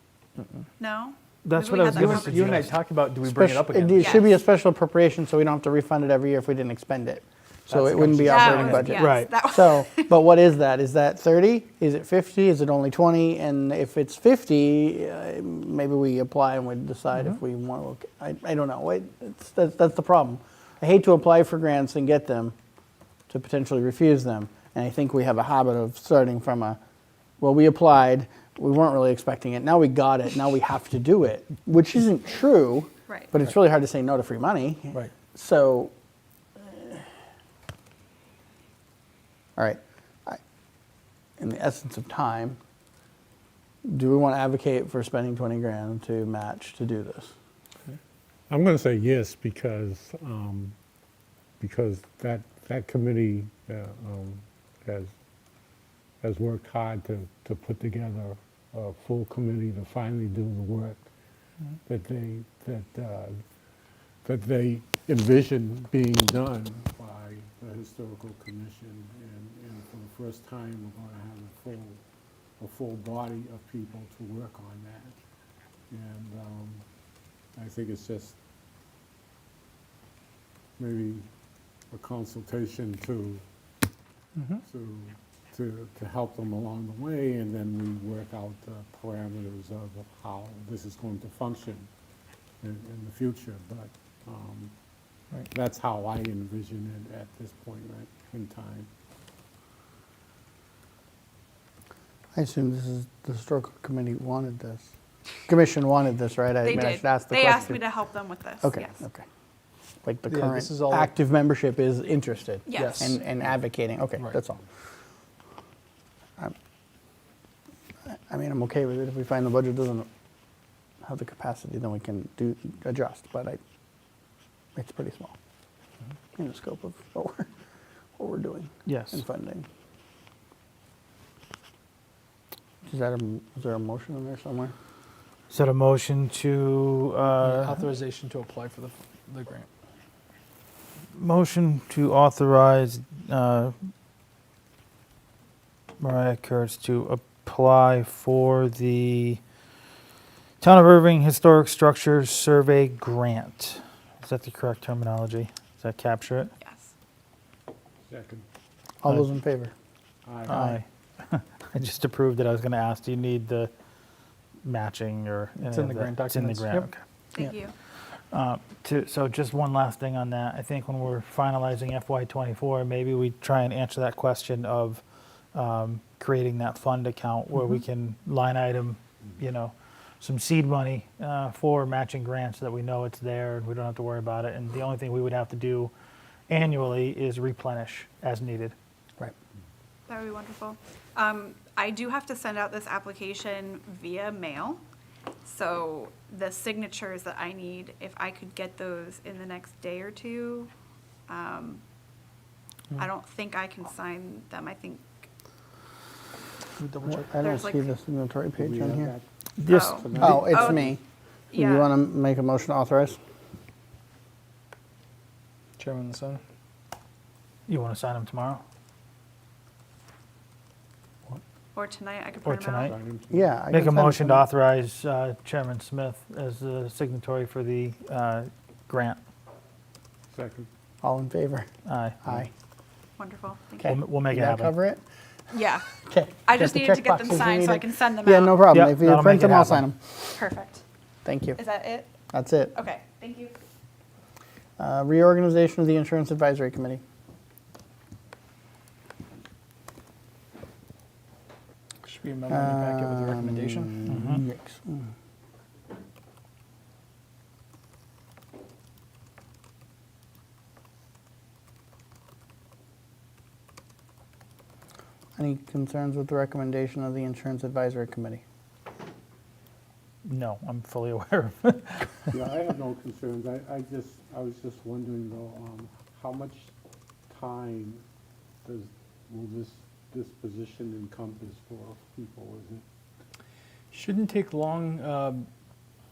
No? that's Maybe what we I You had that was going conversation. to and- you and I suggest. talked about, do we bring it up Spec- It again? it should be a Yes. special appropriation, so we don't have to refund it every year if we didn't expend it. So That's it wouldn't be what I'm That operating was- budget. yes, Right. Oh, that was- So, but what is that? Is that 30? Is it 50? Is it only 20? And if it's 50, uh, maybe we apply and we decide Mm-hmm. if we want to, I, I don't know. It- It's, that's, that's the problem. I hate to apply for grants and get them to potentially refuse them. And I think we have a habit of starting from a, well, we applied, we weren't really expecting it, now we got it, now we have to do it, which isn't true. Right. But it's really hard to say no to free money. Right. So, all right, I- in the essence of time, do we want to advocate for spending 20 grand to match to do this? I'm going to say yes because, um, because that, that committee uh, um, has, has worked hard to, to put together a full committee to finally do the work that they, that, uh, that they envision being done by the Historical Commission. And, and for the first time, we're going to have a full, a full body of people to work on that. And, um, I think it's just maybe a consultation to, Mm-hmm. to, to, to help them along the way, and then we work out the parameters of how this is going to function in, in the future, but, um, that's how I envision it at this point right, in time. I assume this is, the historical committee wanted this. Commission wanted this, right? I They mean, I did. should ask the They question. asked me to help them with this, Okay, yes. okay. Like the Yeah, this is current all- active membership is interested? Yes. And, and advocating, okay, Right. that's all. I'm- I I mean, I'm okay with it, if we find the budget doesn't have the capacity, then we can do, adjust, but I, it's pretty small Mm-hmm. in the scope of what we're, what we're doing. Yes. And funding. Is that a, m- is there a motion in there somewhere? Set a motion to, uh, Authorization to apply for the, the grant. motion to authorize uh, Mariah Kurtz to apply for the Town of Irving Historic Structures Survey Grant. Is that the correct terminology? Does that capture it? Yes. Second. All Aye. those in favor? Aye. I just approved it. I was going to ask, do you need the matching or? It's in any of the that? grant It's in the documents. Yep. grant, okay. Thank you. Uh, to- So just one last thing on that. I think when we're finalizing FY '24, maybe we try and answer that question of um, creating that fund account where Mm-hmm. we can line item, you know, some seed money uh, for matching grants so that we know it's there and we don't have to worry about it. And the only thing we would have to do annually is replenish as needed. Right. That would be wonderful. Um, I do have to send out this application via mail. So the signatures that I need, if I could get those in the next day or two, um, Hmm. I don't think I can sign them. I think, Wha- I don't There's see like- the signatory Do we page on have here. that? Yes. Oh. Oh, it's Oh, me. Do you want yeah, to make a motion to authorize? Chairman Sun? You want to sign them tomorrow? or tonight, I could Or print them out. tonight. Item two. Yeah. I Make can a send it motion to them. authorize uh, Chairman Smith as the signatory for the uh, grant. Second. All in favor? Aye. Aye. Wonderful, thank We'll you. m- we'll make Did it that happen. cover it? Yeah, Okay. I just needed to get them signed so I can send them out. Yeah, no problem. Yep, If you that'll print make it them, I'll sign them. happen. Perfect. Thank you. Is that it? That's it. Okay, thank you. Uh, Reorganization of the Insurance Advisory Committee. Should be a memo in the packet with a Um, Um, recommendation. recommendation. Yes. Any concerns with the recommendation of the Insurance Advisory Committee? No, I'm fully aware of it. Yeah, I have no concerns. I, I just, I was just wondering though, um, how much time does, will this, this position encompass for people? Is it Shouldn't take long. Um,